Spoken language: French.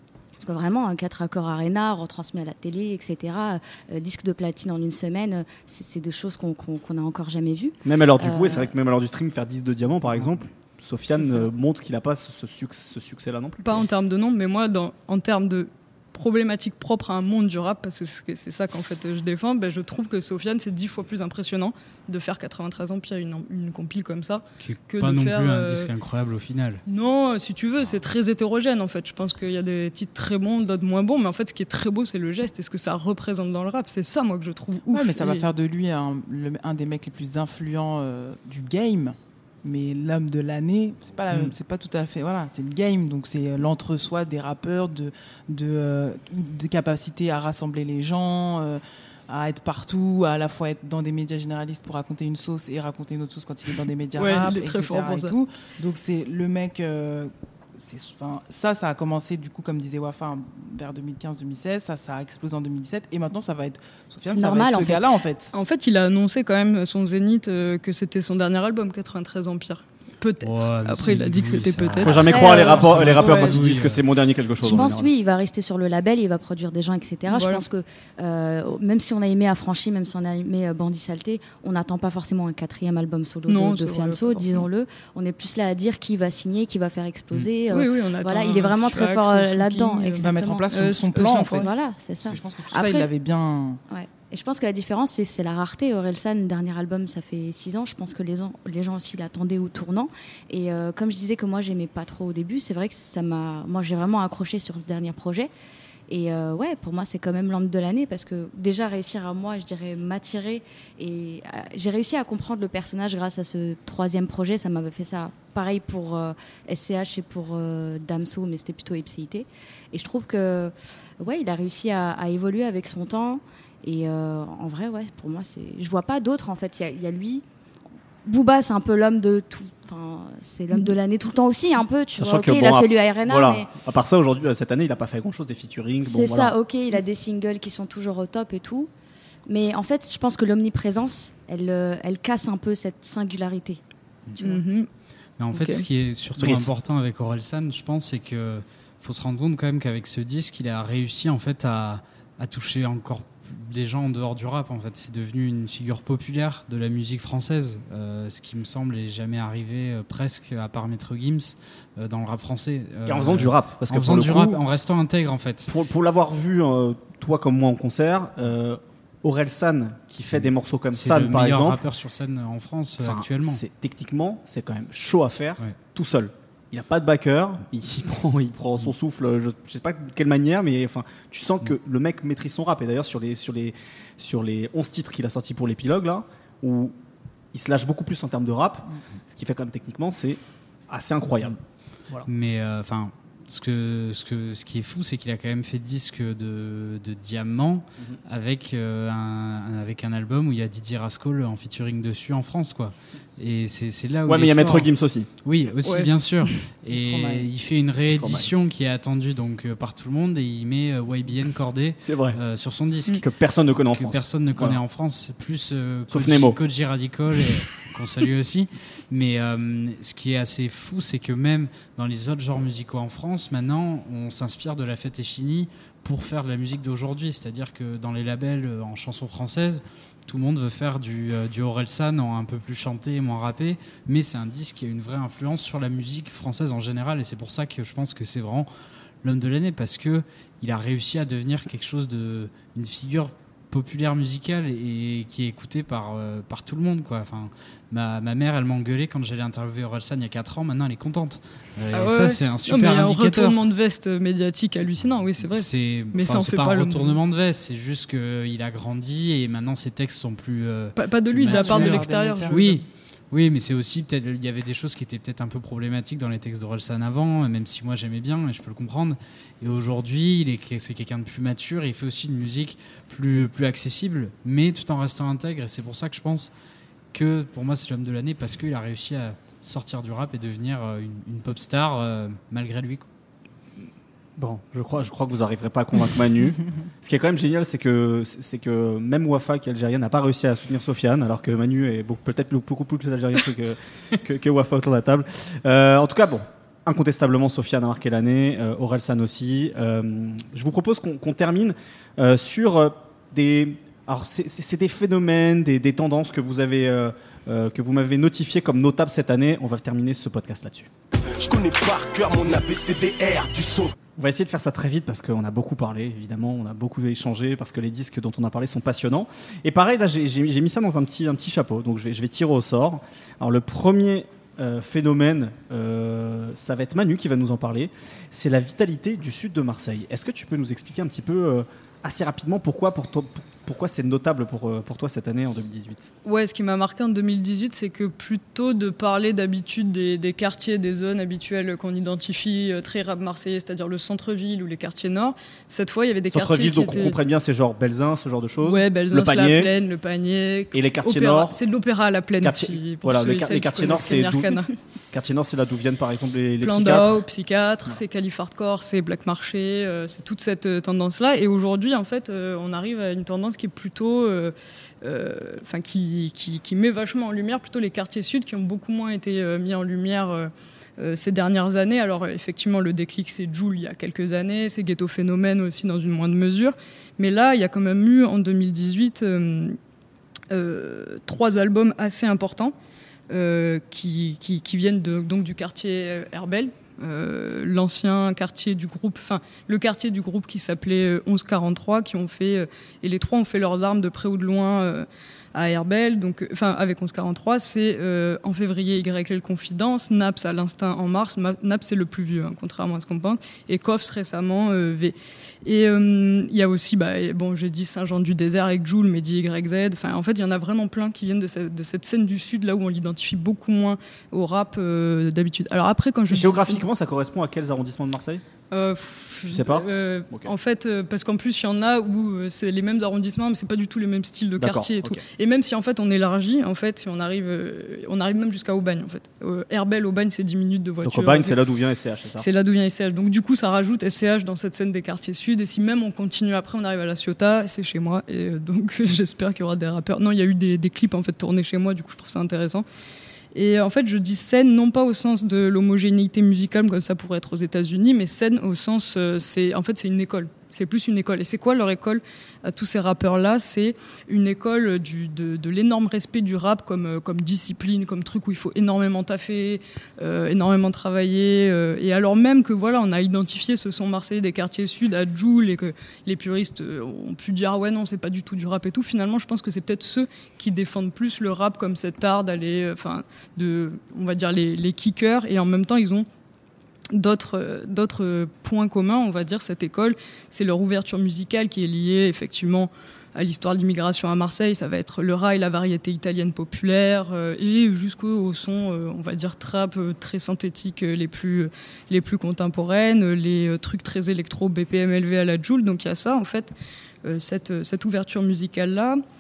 Parce que vraiment, un 4 accords Arena, retransmis à la télé, etc., euh, disque de platine en une semaine, c'est c'est des choses qu'on qu'on qu'on n'a encore jamais vues. Même à l'heure du Euh, coup, et c'est vrai que même à l'heure du stream, faire 10 de diamant par exemple, Sofiane montre qu'il n'a pas ce, ce succ- ce succès-là non plus. Pas en termes de nombre, mais moi, dans, en termes de problématiques propres à un monde du rap, parce que c'est ça qu'en fait je défends, ben, je trouve que Sofiane, c'est dix fois plus impressionnant de faire 93 ans, puis une, une compile comme ça. Qui est Que pas de non faire, plus un euh, disque incroyable au final. Non, si tu veux, c'est très hétérogène en fait. Je pense qu'il y a des titres très bons, d'autres moins bons, mais en fait, ce qui est très beau, c'est le geste et ce que ça représente dans le rap. C'est ça, moi, que je trouve ouf. Ouais, mais ça va faire de lui un, le- un des mecs les plus influents euh, du game. Mais l'homme de l'année, c'est pas, la- Mm. c'est pas tout à fait. Voilà, c'est le game, donc c'est euh, l'entre-soi des rappeurs, de, de, euh, de capacité à rassembler les gens, euh, à être partout, à à la fois être dans des médias généralistes pour raconter une sauce et raconter une autre sauce quand il est dans des médias Ouais, rap, il est très etc. fort pour et ça. tout. Donc c'est le mec. euh, enfin, ça, ça a commencé du coup, comme disait Wafa, vers 2015-2016. Ça, ça a explosé en 2017. Et maintenant, ça va être Sofiane, C'est ça normal, va être en ce fait. gars-là, en fait. En fait, il a annoncé quand même son zénith euh, que c'était son dernier album, 93 Empire. Peut-être. Ouais, mais Après, il a dit que c'était peut-être. Faut jamais Après, croire les, euh, rappeurs, les rappeurs quand ils disent que c'est mon dernier quelque chose. Je en pense, oui, il va rester sur le label, il va produire des gens, etc. Je pense que euh, même si on a aimé Affranchi, même si on a aimé euh, Bandit Saleté, on n'attend pas forcément un quatrième album solo Non, de, de Fianso, disons-le. On est plus là à dire qui va signer, qui va faire exploser. euh, Oui, oui, on attend voilà, il est vraiment très fort là-dedans. Il va mettre en place son, son plan, en fait. Voilà, c'est ça. Je pense que tout ça, il avait bien. Et je pense que la différence, c'est, la rareté. Orelsan, dernier album, ça fait six ans. Je pense que les, gens- aussi l'attendaient au tournant. Et euh, comme je disais que moi, j'aimais pas trop au début, c'est vrai que ça m'a. Moi, j'ai vraiment accroché sur ce dernier projet. Et euh, ouais, pour moi, c'est quand même l'homme de l'année parce que déjà réussir à moi, je dirais m'attirer et euh, j'ai réussi à comprendre le personnage grâce à ce troisième projet. Ça m'avait fait ça pareil pour euh, SCH et pour euh, Damso, mais c'était plutôt Ipséité. Et je trouve que ouais, il a réussi à évoluer avec son temps. Et euh, en vrai, ouais, pour moi, c'est. Je vois pas d'autres en fait. Il y a- il y, a lui. Booba, c'est un peu l'homme de tout. Enfin, c'est l'homme de l'année tout le temps aussi, un peu. Tu Sachant vois, ok, que, il a fait l'URNA, Voilà. mais À part ça, aujourd'hui, euh, cette année, il n'a pas fait grand-chose des featuring. Bon, c'est voilà. ça, ok, il a des singles qui sont toujours au top et tout. Mais en fait, je pense que l'omniprésence, elle, euh, elle casse un peu cette singularité. tu vois. Mhm. Mais en fait, ce qui est surtout Brice. important avec Orelsan, je pense, c'est que faut se rendre compte quand même qu'avec ce disque, il a réussi en fait à, à toucher encore plus des gens en dehors du rap. En fait, c'est devenu une figure populaire de la musique française, euh, ce qui me semble est jamais arrivé euh, presque à part Maître Gims euh, dans le rap français. Et en faisant du rap. Parce en faisant le du coup, rap, en restant intègre en fait. Pour, pour l'avoir vu, toi comme moi en concert, Aurel San, qui C'est- fait des morceaux comme C'est San le par meilleur exemple, rappeur sur scène en France actuellement. c'est- techniquement, c'est quand même chaud à faire Ouais. tout seul. Il n'a pas de backer, il, il prend, il prend son souffle, je ne sais pas de quelle manière, mais enfin, tu sens que le mec maîtrise son rap. Et d'ailleurs, sur les, sur, les, sur les 11 titres qu'il a sortis pour l'épilogue, là, où il se lâche beaucoup plus en termes de rap, ce qui fait quand même techniquement, c'est assez incroyable. Mais euh, enfin, ce, que, ce, que, ce qui est fou, c'est qu'il a quand même fait disque de, de diamant Mhm. avec, euh, un, avec un album où il y a Didier Rascal en featuring dessus en France. quoi. Et c'est c'est là où. Ouais, mais il y a Maître fort. Gims aussi. Oui, aussi, Ouais. bien sûr. Et il fait une réédition qui est attendue donc, euh, par tout le monde et il met euh, YBN Cordé C'est vrai. euh, sur son disque. Que personne ne connaît en que France. personne ne connaît Voilà. en France, plus euh, Sauf Koji- Nemo. Koji Radical, et- qu'on salue aussi. Mais euh, ce qui est assez fou, c'est que même dans les autres genres musicaux en France, maintenant, on s'inspire de La Fête est finie pour faire de la musique d'aujourd'hui. C'est-à-dire que dans les labels euh, en chanson française, tout le monde veut faire du, euh, du Orelsan en un peu plus chanté, moins rappé, mais c'est un disque qui a une vraie influence sur la musique française en général, et c'est pour ça que je pense que c'est vraiment l'homme de l'année parce que il a réussi à devenir quelque chose de une figure populaire musicale et qui est écouté par, euh, par tout le monde. Quoi. Enfin, ma, ma mère, elle m'engueulait quand j'allais interviewer Orelsan il y a 4 ans. Maintenant, elle est contente. Euh, Ah et ça, ouais. c'est un Non, super mais il y a un indicateur. retournement de veste médiatique hallucinant, oui, c'est vrai. C'est, Mais ça en c'est fait pas, pas un le- retournement de veste, c'est juste qu'il a grandi et maintenant ses textes sont plus. euh, Pas, pas de lui, de la part de l'extérieur. oui, dire. Oui, mais c'est aussi peut-être il y avait des choses qui étaient peut-être un peu problématiques dans les textes d'Orelsan avant, même si moi j'aimais bien et je peux le comprendre. Et aujourd'hui, il est c'est quelqu'un de plus mature il fait aussi une musique plus plus accessible, mais tout en restant intègre. Et c'est pour ça que je pense que pour moi c'est l'homme de l'année parce qu'il a réussi à sortir du rap et devenir euh, une, pop star euh, malgré lui. Bon, je crois, je crois que vous n'arriverez pas à convaincre Manu. Ce qui est quand même génial, c'est que, c'est que même Wafa, qui est algérien, n'a pas réussi à soutenir Sofiane, alors que Manu est peut-être beaucoup plus algérien que, que, que Wafa autour de la table. Euh, en tout cas, bon, incontestablement, Sofiane a marqué l'année, euh, Aurel San aussi. Euh, je vous propose qu'on termine euh, sur des. Alors, c'est des phénomènes, des, des tendances que vous avez. Euh, que vous m'avez notifié comme notables cette année. On va terminer ce podcast là-dessus. Je connais par cœur mon ABCDR du son. On va essayer de faire ça très vite parce qu'on a beaucoup parlé, évidemment, on a beaucoup échangé parce que les disques dont on a parlé sont passionnants. Et pareil, là, j'ai- mis ça dans un petit, un petit chapeau, donc je vais, je vais tirer au sort. Alors, le premier euh, phénomène, euh, ça va être Manu qui va nous en parler, c'est la vitalité du sud de Marseille. Est-ce que tu peux nous expliquer un petit peu, euh, assez rapidement, pourquoi, pour toi- pourquoi c'est notable pour, euh, pour toi cette année en 2018 Ouais, ce qui m'a marqué en 2018, c'est que plutôt de parler d'habitude des, des quartiers, des zones habituelles qu'on identifie euh, très rap marseillais, c'est-à-dire le centre-ville ou les quartiers nord, cette fois il y avait des quartiers Centre-ville, donc on comprenne bien, c'est genre Belzin, ce genre de choses. Ouais, Belzins, le panier. la plaine, le panier. Et les quartiers Opéra. nord C'est de l'opéra à la plaine. Quartier- si- pour voilà, les les quartiers nord, c'est. Quartier nord, c'est là d'où viennent par exemple les, les psychiatres. d'eau, psychiatre, c'est Calif Hardcore, c'est Black Marché, euh, c'est toute cette euh, tendance-là. Et aujourd'hui, en fait, euh, on arrive à une tendance qui est plutôt, euh, euh, enfin, qui, qui, qui met vachement en lumière plutôt les quartiers sud qui ont beaucoup moins été euh, mis en lumière. ces dernières années, alors effectivement le déclic c'est Joule il y a quelques années, c'est Ghetto Phénomène aussi dans une moindre mesure, mais là il y a quand même eu en 2018 euh, euh, trois albums assez importants qui, qui, qui viennent de- donc du quartier Herbel, euh, l'ancien quartier du groupe, enfin le quartier du groupe qui s'appelait euh, 1143, qui ont fait euh, et les trois ont fait leurs armes de près ou de loin euh, à Herbel, donc euh, enfin avec 1143, c'est euh, en février YL Confidence, Naps à l'instinct en mars, Ma- Naps c'est le plus vieux, hein, contrairement à ce qu'on pense, et Coffs récemment euh, V. Et il y a aussi, bah, bon, j'ai dit Saint-Jean-du-Désert avec Joule, Mehdi YZ. Enfin, en fait, il y en a vraiment plein qui viennent de cette, de cette scène du Sud, là où on l'identifie beaucoup moins au rap d'habitude. Alors après, quand je Géographiquement, ça correspond à quels arrondissements de Marseille? Euh, pff, Tu sais pas euh. En fait, euh, parce qu'en plus, il y en a où euh, c'est les mêmes arrondissements, mais c'est pas du tout les mêmes styles de quartier et tout. Et même si en fait on élargit, en fait, si on arrive, euh, on arrive même jusqu'à Aubagne. En fait, euh, Herbel, Aubagne, c'est 10 minutes de voiture. Donc Aubagne, c'est là d'où vient SCH, c'est ça C'est là d'où vient SCH. Donc du coup, ça rajoute SCH dans cette scène des quartiers sud. Et si même on continue après, on arrive à la Ciotat, c'est chez moi. Et euh, donc j'espère qu'il y aura des rappeurs. Non, il y a eu des, des clips en fait tournés chez moi. Du coup, je trouve ça intéressant. Et en fait, je dis scène non pas au sens de l'homogénéité musicale comme ça pourrait être aux États-Unis, mais scène au sens, euh, c'est en fait c'est une école. C'est plus une école. Et c'est quoi leur école à tous ces rappeurs-là? C'est une école de, l'énorme respect du rap comme, euh, comme discipline, comme truc où il faut énormément taffer, euh, énormément travailler. euh, et alors même que voilà, on a identifié ce son marseillais des quartiers sud à et que les puristes ont pu dire ah ouais non c'est pas du tout du rap et tout. Finalement, je pense que c'est peut-être ceux qui défendent plus le rap comme cet art d'aller, enfin de, on va dire les kickers et en même temps ils ont d'autres points communs, on va dire, cette école, c'est leur ouverture musicale qui est liée effectivement à l'histoire de l'immigration à Marseille. Ça va être le rail, la variété italienne populaire euh, et jusqu'au son, euh, on va dire, trap euh, très synthétique les plus, les plus contemporaines, les trucs très électro, BPM élevé à la Joule. Donc il y a ça, en fait, cette, cette ouverture musicale-là.